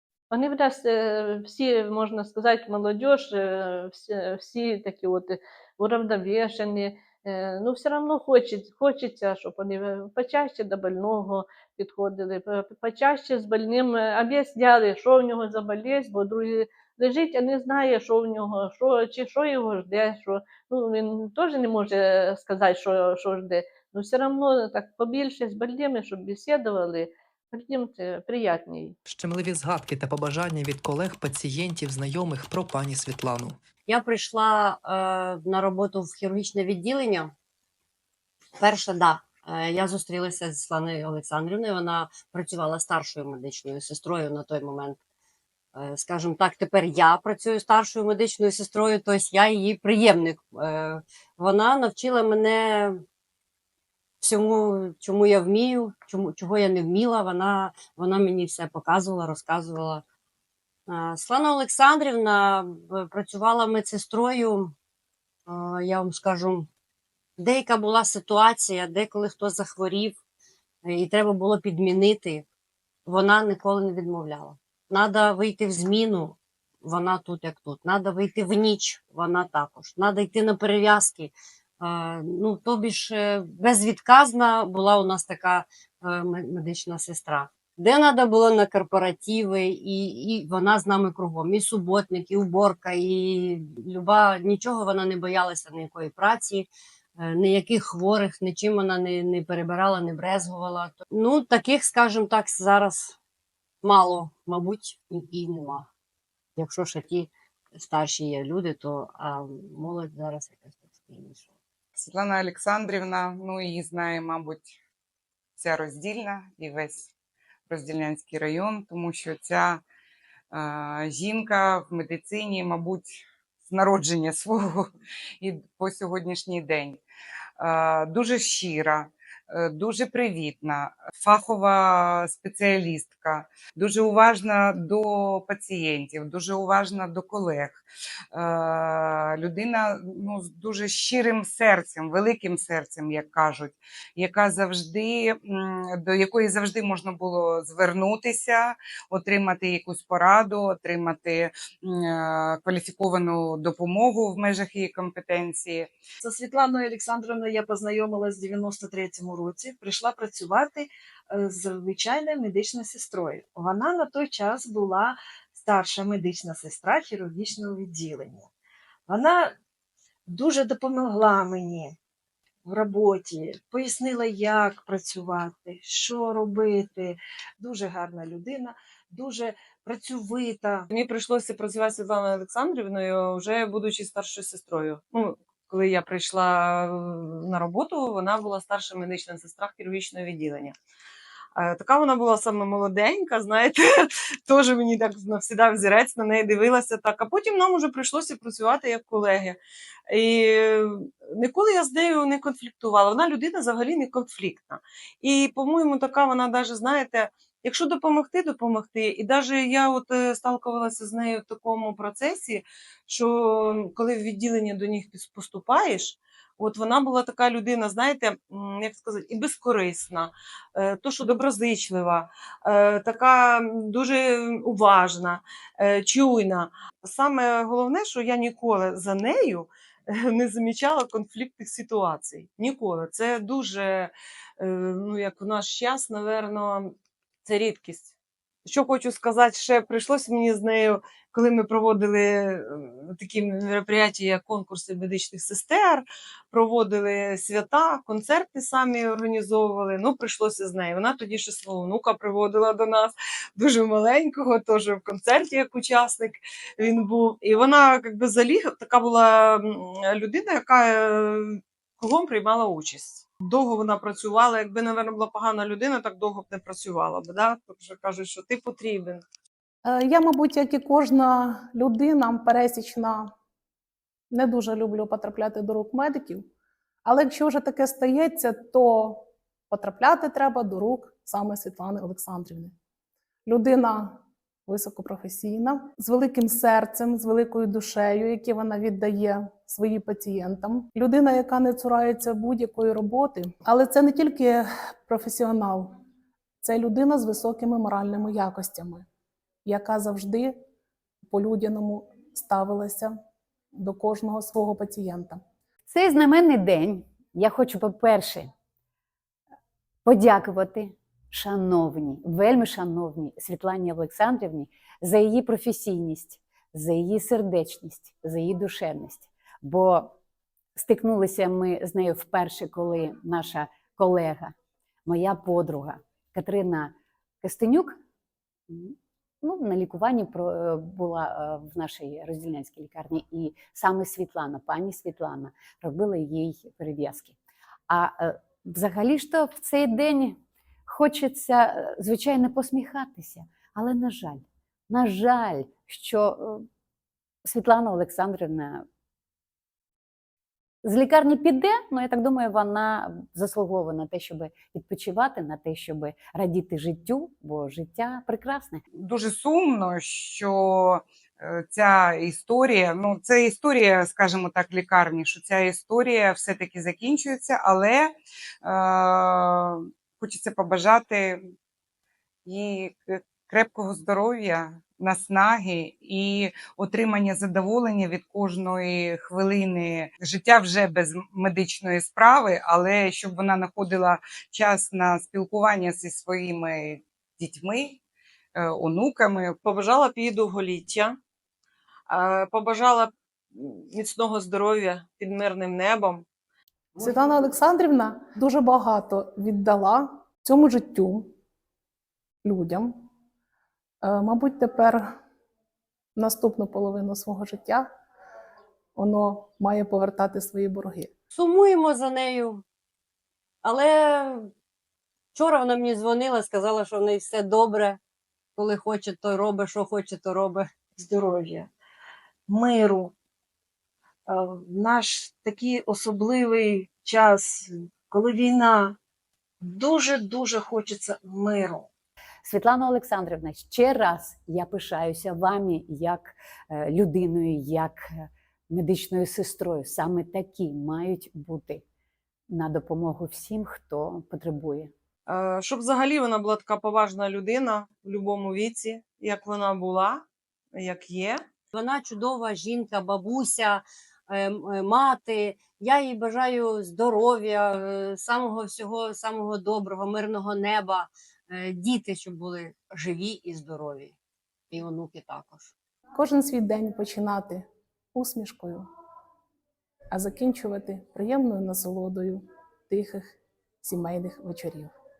Вони в нас е, всі, можна сказати, молодіж, е, всі, всі такі от уравновешені. Е, Ну, все одно хочеться, хочеться, щоб вони почаще до больного підходили, почаще з больним об'ясняли, що в нього за болезнь, бо другий лежить, а не знає, що в нього, що, чи що його жде, що ну, він теж не може сказати, що, що жде. Ну, все одно так побільше з больними, щоб бесідували, больним це приятніше. Щемливі згадки та побажання від колег, пацієнтів, знайомих про пані Світлану. Я прийшла е, на роботу в хірургічне відділення. Перше, да, е, я зустрілася з Сланою Олександрівною. Вона працювала старшою медичною сестрою на той момент. Е, скажімо так, тепер я працюю старшою медичною сестрою, тобто я її приємник. Е, вона навчила мене всьому, чому я вмію, чому, чого я не вміла. Вона, вона мені все показувала, розказувала. Е, Світлана Олександрівна працювала медсестрою. Я вам скажу, деяка була ситуація, деколи хтось захворів, і треба було підмінити. Вона ніколи не відмовляла. Надо вийти в зміну, вона тут як тут. Надо вийти в ніч, вона також. Надо йти на перев'язки. Е, Ну, тобі ж е, безвідказна була у нас така е, медична сестра де треба було на корпоративи, і, і вона з нами кругом. І суботник, і уборка, і люба, нічого вона не боялася ніякої праці, ніяких хворих, нічим вона не, не перебирала, не брезгувала. Ну, таких, скажімо так, зараз мало, мабуть, і, нема. Якщо ще ті старші є люди, то а молодь зараз якась так спільніша. Світлана Олександрівна, ну її знає, мабуть, вся роздільна і весь роздільнянський район, тому що ця е, жінка в медицині, мабуть, з народження свого і по сьогоднішній день. Е, дуже щира, дуже привітна, фахова спеціалістка, дуже уважна до пацієнтів, дуже уважна до колег. Е, людина ну, з дуже щирим серцем, великим серцем, як кажуть, яка завжди, до якої завжди можна було звернутися, отримати якусь пораду, отримати е, кваліфіковану допомогу в межах її компетенції. З Світланою Олександровною я познайомилась в 93-му році. Прийшла працювати е, з звичайною медичною сестрою. Вона на той час була старша медична сестра хірургічного відділення. Вона дуже допомогла мені в роботі, пояснила, як працювати, що робити. Дуже гарна людина, дуже працьовита. Мені прийшлося працювати з Світланою Олександрівною, вже будучи старшою сестрою. Ну, коли я прийшла е, на роботу, вона була старша медична сестра хірургічного відділення. Е, Така вона була саме молоденька, знаєте, теж мені так навсіда взірець на неї дивилася так. А потім нам уже прийшлося працювати як колеги. І ніколи я з нею не конфліктувала. Вона людина взагалі не конфліктна. І, по-моєму, така вона навіть, знаєте, Якщо допомогти, допомогти. І навіть я от е, сталкувалася з нею в такому процесі, що коли в відділення до них поступаєш, от вона була така людина, знаєте, як сказати, і безкорисна, е, то що доброзичлива, е, така дуже уважна, чуйна. Саме головне, що я ніколи за нею не замічала конфліктних ситуацій. Ніколи. Це дуже, ну як в наш час, напевно, це рідкість. Що хочу сказати, ще прийшлося мені з нею, коли ми проводили такі мероприятия, як конкурси медичних сестер, проводили свята, концерти самі організовували. Ну, прийшлося з нею. Вона тоді ще свого внука приводила до нас, дуже маленького, теж в концерті як учасник він був. І вона якби заліг, така була людина, яка е, кругом приймала участь. Довго вона працювала. Якби, напевно, була погана людина, так довго б не працювала б. Да? Тому що кажуть, що ти потрібен. Е, Я, мабуть, як і кожна людина пересічна, не дуже люблю потрапляти до рук медиків. Але якщо вже таке стається, то потрапляти треба до рук саме Світлани Олександрівни. Людина високопрофесійна, з великим серцем, з великою душею, яке вона віддає своїм пацієнтам. Людина, яка не цурається будь-якої роботи, але це не тільки професіонал, це людина з високими моральними якостями, яка завжди по-людяному ставилася до кожного свого пацієнта. Цей знаменний день я хочу, по-перше, подякувати шановній, вельми шановній Світлані Олександрівні за її професійність, за її сердечність, за її душевність. Бо стикнулися ми з нею вперше, коли наша колега, моя подруга Катерина Костенюк ну, на лікуванні е, була е, в нашій роздільнянській лікарні, і саме Світлана, пані Світлана, робила їй перев'язки. А е, взагалі ж то в цей день хочеться, е, звичайно, посміхатися, але на жаль, на жаль, що е, Світлана Олександрівна з лікарні піде, ну я так думаю, вона заслуговує на те, щоб відпочивати, на те, щоб радіти життю, бо життя прекрасне. Дуже сумно, що е, ця історія, ну це історія, скажімо так, лікарні, що ця історія все-таки закінчується, але е, хочеться побажати їй крепкого здоров'я, наснаги і отримання задоволення від кожної хвилини життя вже без медичної справи, але щоб вона знаходила час на спілкування зі своїми дітьми, е, онуками, Побажала б їй довголіття, е, побажала міцного здоров'я під мирним небом. Світлана Олександрівна дуже багато віддала цьому життю людям. Е, Мабуть, тепер наступну половину свого життя воно має повертати свої борги. Сумуємо за нею. Але вчора вона мені дзвонила, сказала, що в неї все добре. Коли хоче, то робить, що хоче, то робить. здоров'я, миру. Е, В наш такий особливий час, коли війна, дуже-дуже хочеться миру. Світлана Олександрівна, ще раз я пишаюся вами як е, людиною, як е, медичною сестрою. Саме такі мають бути на допомогу всім, хто потребує. Е, Щоб взагалі вона була така поважна людина в будь-якому віці, як вона була, як є. Вона чудова жінка, бабуся, е, е, мати. Я їй бажаю здоров'я, е, самого всього, самого доброго, мирного неба. Е, Діти, щоб були живі і здорові. І онуки також. Кожен свій день починати усмішкою, а закінчувати приємною насолодою тихих сімейних вечорів.